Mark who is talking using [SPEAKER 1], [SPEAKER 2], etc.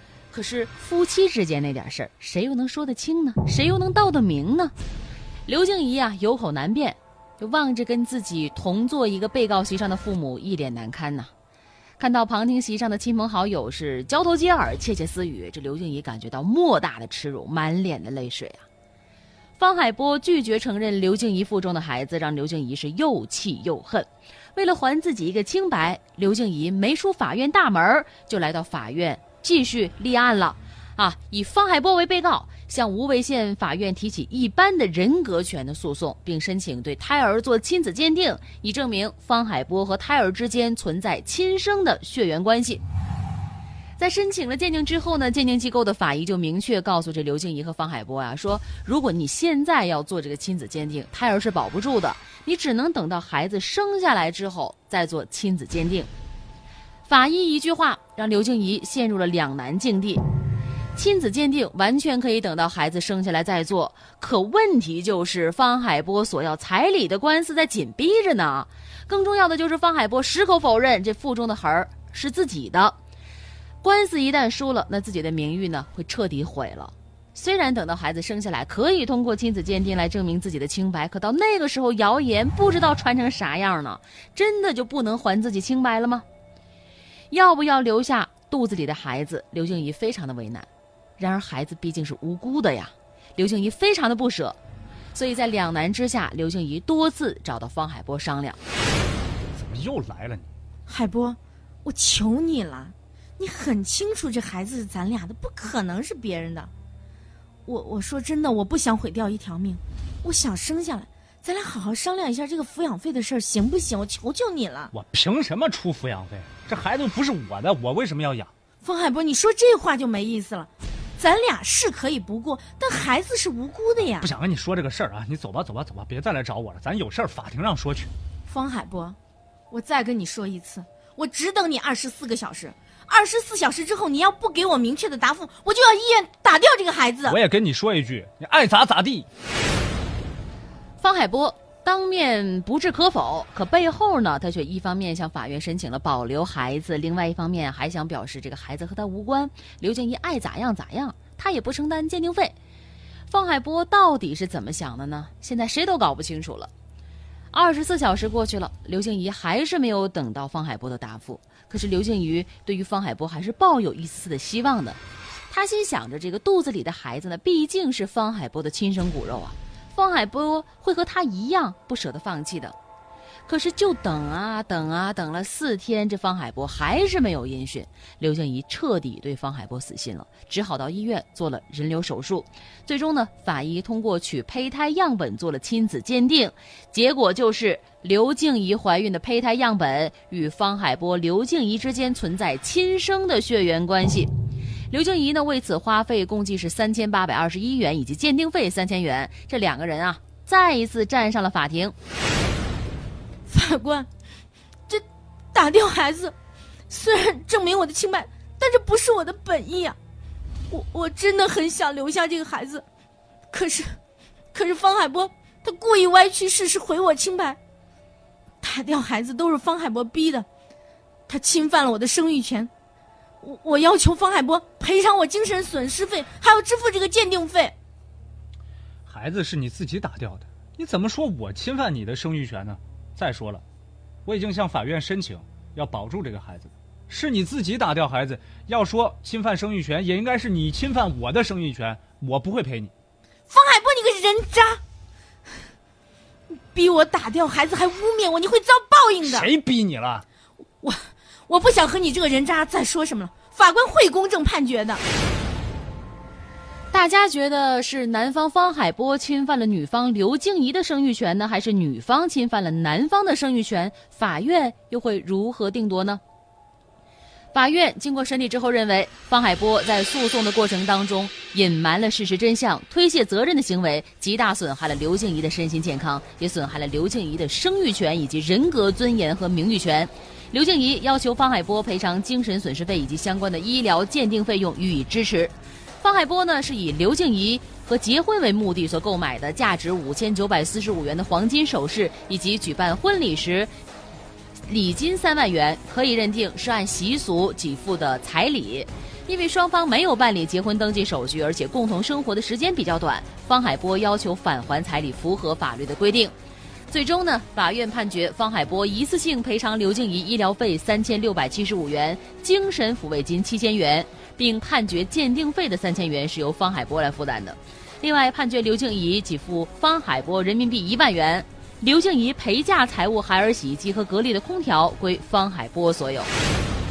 [SPEAKER 1] 可是夫妻之间那点事儿，谁又能说得清呢？谁又能道得明呢？刘静怡啊，有口难辩，就望着跟自己同坐一个被告席上的父母，一脸难堪呐。看到旁听席上的亲朋好友是交头接耳、窃窃私语，这刘静怡感觉到莫大的耻辱，满脸的泪水啊。方海波拒绝承认刘静怡腹中的孩子，让刘静怡是又气又恨。为了还自己一个清白，刘静怡没出法院大门，就来到法院。继续立案了，啊，以方海波为被告，向无为县法院提起一般的人格权的诉讼，并申请对胎儿做亲子鉴定，以证明方海波和胎儿之间存在亲生的血缘关系。在申请了鉴定之后呢，鉴定机构的法医就明确告诉这刘静怡和方海波啊，说如果你现在要做这个亲子鉴定，胎儿是保不住的，你只能等到孩子生下来之后再做亲子鉴定。法医一句话让刘静怡陷入了两难境地。亲子鉴定完全可以等到孩子生下来再做，可问题就是方海波索要彩礼的官司在紧逼着呢。更重要的就是方海波矢口否认这腹中的孩儿是自己的。官司一旦输了，那自己的名誉呢会彻底毁了。虽然等到孩子生下来可以通过亲子鉴定来证明自己的清白，可到那个时候谣言不知道传成啥样呢？真的就不能还自己清白了吗？要不要留下肚子里的孩子？刘静怡非常的为难。然而孩子毕竟是无辜的呀，刘静怡非常的不舍。所以在两难之下，刘静怡多次找到方海波商量。
[SPEAKER 2] 怎么又来了你？
[SPEAKER 3] 海波，我求你了，你很清楚这孩子是咱俩的，不可能是别人的。我我说真的，我不想毁掉一条命，我想生下来。咱俩好好商量一下这个抚养费的事儿，行不行？我求求你了。
[SPEAKER 2] 我凭什么出抚养费？这孩子不是我的，我为什么要养？
[SPEAKER 3] 方海波，你说这话就没意思了。咱俩是可以不过，但孩子是无辜的呀。
[SPEAKER 2] 不想跟你说这个事儿啊，你走吧，走吧，走吧，别再来找我了。咱有事儿法庭上说去。
[SPEAKER 3] 方海波，我再跟你说一次，我只等你二十四个小时。二十四小时之后，你要不给我明确的答复，我就要医院打掉这个孩子。
[SPEAKER 2] 我也跟你说一句，你爱咋咋地。
[SPEAKER 1] 方海波当面不置可否，可背后呢，他却一方面向法院申请了保留孩子，另外一方面还想表示这个孩子和他无关，刘静怡爱咋样咋样，他也不承担鉴定费。方海波到底是怎么想的呢？现在谁都搞不清楚了。二十四小时过去了，刘静怡还是没有等到方海波的答复。可是刘静怡对于方海波还是抱有一丝丝的希望的，他心想着这个肚子里的孩子呢，毕竟是方海波的亲生骨肉啊。方海波会和他一样不舍得放弃的，可是就等啊等啊等了四天，这方海波还是没有音讯。刘静怡彻底对方海波死心了，只好到医院做了人流手术。最终呢，法医通过取胚胎样本做了亲子鉴定，结果就是刘静怡怀孕的胚胎样本与方海波、刘静怡之间存在亲生的血缘关系。刘静怡呢，为此花费共计是三千八百二十一元，以及鉴定费三千元。这两个人啊，再一次站上了法庭。
[SPEAKER 3] 法官，这打掉孩子，虽然证明我的清白，但这不是我的本意啊！我我真的很想留下这个孩子，可是，可是方海波他故意歪曲事实，毁我清白。打掉孩子都是方海波逼的，他侵犯了我的生育权。我我要求方海波赔偿我精神损失费，还要支付这个鉴定费。
[SPEAKER 2] 孩子是你自己打掉的，你怎么说我侵犯你的生育权呢？再说了，我已经向法院申请要保住这个孩子，是你自己打掉孩子。要说侵犯生育权，也应该是你侵犯我的生育权，我不会赔你。
[SPEAKER 3] 方海波，你个人渣！逼我打掉孩子，还污蔑我，你会遭报应的。
[SPEAKER 2] 谁逼你了？
[SPEAKER 3] 我。我不想和你这个人渣再说什么了，法官会公正判决的。
[SPEAKER 1] 大家觉得是男方方海波侵犯了女方刘静怡的生育权呢，还是女方侵犯了男方的生育权？法院又会如何定夺呢？法院经过审理之后认为，方海波在诉讼的过程当中隐瞒了事实真相、推卸责任的行为，极大损害了刘静怡的身心健康，也损害了刘静怡的生育权以及人格尊严和名誉权。刘静怡要求方海波赔偿精神损失费以及相关的医疗鉴定费用予以支持。方海波呢是以刘静怡和结婚为目的所购买的价值五千九百四十五元的黄金首饰，以及举办婚礼时礼金三万元，可以认定是按习俗给付的彩礼。因为双方没有办理结婚登记手续，而且共同生活的时间比较短，方海波要求返还彩礼符合法律的规定。最终呢，法院判决方海波一次性赔偿刘静怡医疗费三千六百七十五元，精神抚慰金七千元，并判决鉴定费的三千元是由方海波来负担的。另外，判决刘静怡给付方海波人民币一万元，刘静怡陪嫁财物海尔洗衣机和格力的空调归方海波所有。